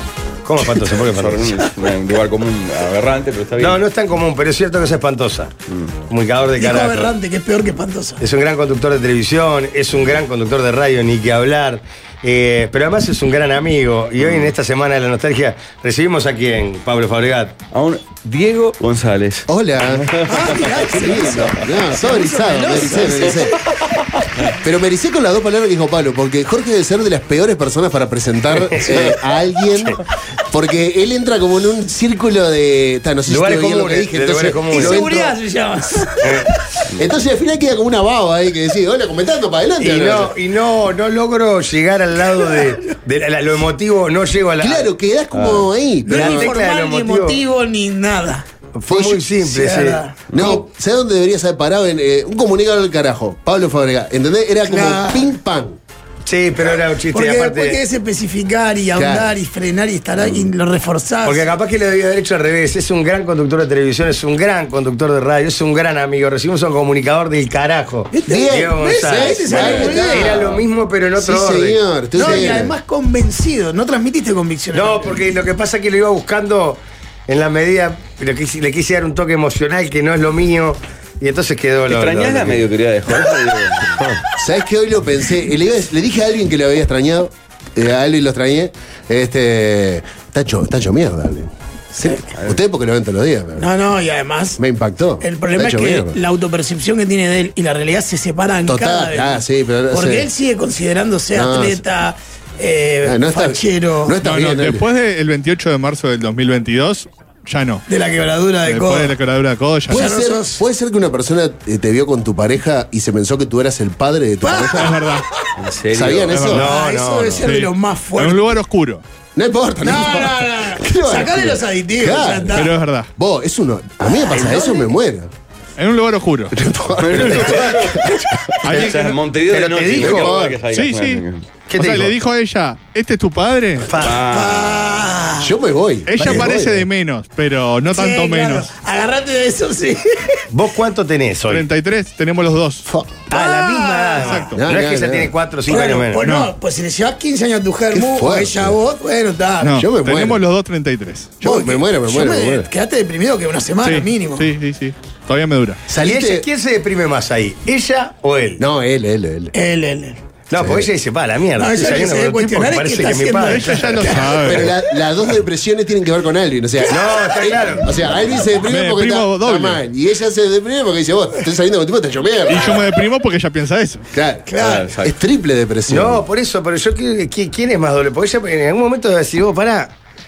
¿Cómo espantoso? ¿Por qué Sobre espantoso? un, un lugar común aberrante, pero está bien. Mm. No, no es tan común, pero es cierto que es espantosa. Comunicador de Dijo carajo. aberrante, que es peor que espantosa. Es un gran conductor de televisión, es un gran conductor de radio, ni que hablar. Eh, pero además es un gran amigo. Y hoy en esta semana de la nostalgia recibimos a quien, Pablo Fabregat. A un Diego González. Hola. Ah, mirá, Qué excelente. lindo. No, todo erizado, me ericé, me ericé. Pero me ericé con las dos palabras que dijo Pablo, porque Jorge debe ser de las peores personas para presentar eh, a alguien, porque él entra como en un círculo de... ta, no sé si Lugares estuvo bien lo que comunes, dije, de entonces, lugares comunes. lo entro- Inseguridad se llama. entonces al final queda como una baba ahí que decís, hola, comentando para adelante. Y no, y no, no logro llegar al lado de, de la- la- lo emotivo, no llego a la. Ah. Claro, quedás como ahí. No La es ni pero- tecla del formal, ni emotivo. emotivo, ni nada. Fue muy simple, sí. Claro. No, ¿sabes dónde deberías haber parado? En, eh, un comunicador del carajo, Pablo Fábrega. ¿Entendés? Era como Claro. ping pong. Sí, pero era un chiste Porque aparte. después querés especificar y Claro. ahondar y frenar y estar ahí y lo reforzás. Porque capaz que le debía haber hecho al revés. Es un gran conductor de televisión, es un gran conductor de radio, es un gran amigo. Recibimos a un comunicador del carajo. ¿Viste? Bien, Diego ¿ves? González. Ese salió Bueno, muy bien. era lo mismo, pero en Sí, otro orden. señor. tú No, y sí. además convencido, no transmitiste convicción. No, porque lo que pasa es que lo iba buscando en la medida, pero quise- le quise dar un toque emocional que no es lo mío. Y entonces quedó lo. ¿Extrañás lo- la lo- mediocridad de Jorge? ¿Sabes qué? Hoy lo pensé. Le, iba a- le dije a alguien que lo había extrañado. eh, a alguien lo extrañé. Este. Está hecho, está hecho mierda, alguien. Sí. Ustedes porque lo ven todos los días. pero Eh, No, no, y además. Me impactó. El problema es Está que hecho mierda. la autopercepción que tiene de él y la realidad se separan Total, cada vez. ah, sí, pero- Porque sí. él sigue considerándose No, atleta, eh, Ah, no está- fachero, no está No, bien, no, Ale. después del 28 de marzo del 2022, ya no. de la quebradura de Después codo. de la quebradura de codo, ya ¿Puede no. no ser, sos- puede ser que una persona eh, te vio con tu pareja y se pensó que tú eras el padre de tu Es pareja. verdad. ¿En serio? ¿Sabían eso? No, Ah, eso no, debe no. ser de Sí. los más En un fuertes. lugar oscuro. No importa, No, importa. no, ¿Qué no. lo no. van a Sacale hacer? los aditivos. Claro. ya está. Pero es verdad. Vos, es uno. A mí me pasa eso, me muero. En un lugar oscuro. O Alguien sea, que- en Montevideo Pero de te noche, dijo. cualquier lugar que salgas, Sí, una sí. niña. ¿Qué o te sea, dijo? le dijo a ella, ¿este es tu padre? Pa. Ah. Yo me voy. Ella Me parece voy. de menos, pero no tanto Sí, claro. menos. Agarrate de eso, sí. ¿Vos cuánto tenés hoy? 33, tenemos los dos. Fa- A la misma edad. Exacto. No, Ya, es ya, que ella ya. tiene 4 o 5 Bueno, años menos. pues no, pues si le llevas 15 años a tu germu, o fuerte. ella a vos, bueno, está. No, yo me muero. tenemos los dos 33. Yo Vos, me que- muero, me yo muero, me muero. Quedaste deprimido que una semana sí, mínimo. Sí, sí, sí. Todavía me dura. ¿Y Saliste- ella- quién se deprime más ahí? ¿Ella o él? No, él, él, él. Él, él, él. No, porque ella dice, pa, la mierda. No, estoy ella saliendo se debe con un tipo cuestionar que qué parece está que es mi haciendo ella. Ella padre. ya lo sabe. Pero la- las dos depresiones tienen que ver con Alvin, o sea. No, está él- claro. O sea, Alvin se deprime Me porque está, deprimo está doble. mal. Y ella se deprime porque dice, vos, estoy saliendo con tipo, te chomea. Y yo me deprimo porque ella piensa eso. Claro, Ah, claro. exacto. Es triple depresión. No, por eso, pero yo creo que qui- quién es más doble. Porque ella en algún momento debe decir, vos, pará,